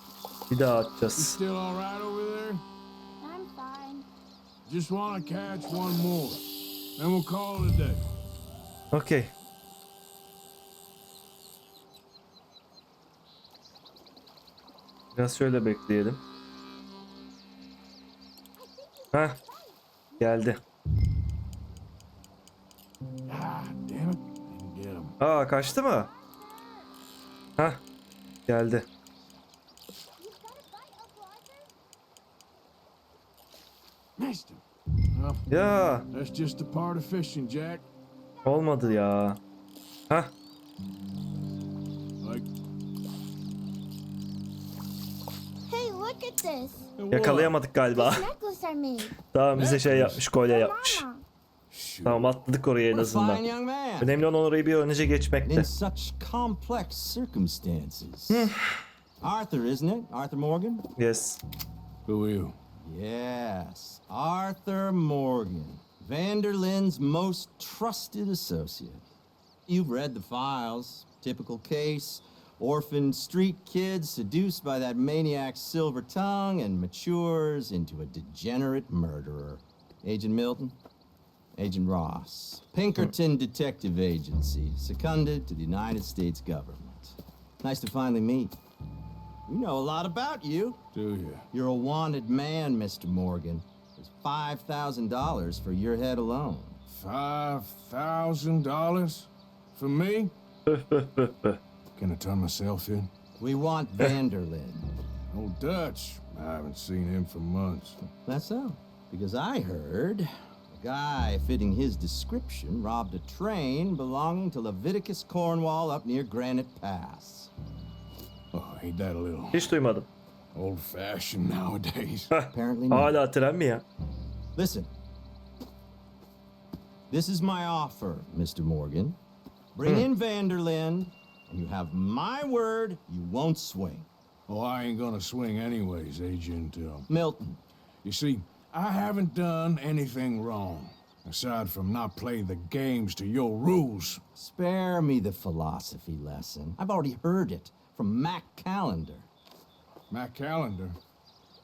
Bir daha You atacağız. still all right over there? I'm fine. Just want to catch one more. Then we'll call it a day. Okey. Biraz şöyle bekleyelim. Heh. Geldi. Aa kaçtı mı? Heh. Geldi. You got a bite, Yakalayamadık galiba. Tamam bize şey yapmış kolye yapmış. Tamam atladık oraya en azından. Önemli olan orayı bir önce geçmekti. Circumstances. Arthur, isn't it? Arthur Morgan? Yes. Who are you? Yes, Arthur Morgan, Vanderlyn's most trusted associate. You've read the files. Typical case. Orphaned street kid seduced by that maniac's silver tongue and matures into a degenerate murderer. Agent Milton? Agent Ross. Pinkerton hmm. Detective Agency, seconded to the United States government. Nice to finally meet. We know a lot about you. Do you? You're a wanted man, Mr. Morgan. There's $5,000 for your head alone. Five thousand dollars for me? Can I turn myself in? We want eh. Vanderlyn. Old Dutch. I haven't seen him for months. That's so. Because I heard a guy fitting his description robbed a train belonging to Leviticus Cornwall up near Granite Pass. Oh, ain't that a little Hiç duymadım. old-fashioned nowadays? Apparently not. Hala tren mi ya? Listen. This is my offer, Mr. Morgan. Bring in Vanderlyn, and you have my word you won't swing. oh, I ain't gonna swing anyways, Agent. Uh, Milton, you see, I haven't done anything wrong, aside from not playing the games to your rules. Spare me the philosophy lesson. I've already heard it from Mac Callender. Mac Calendar.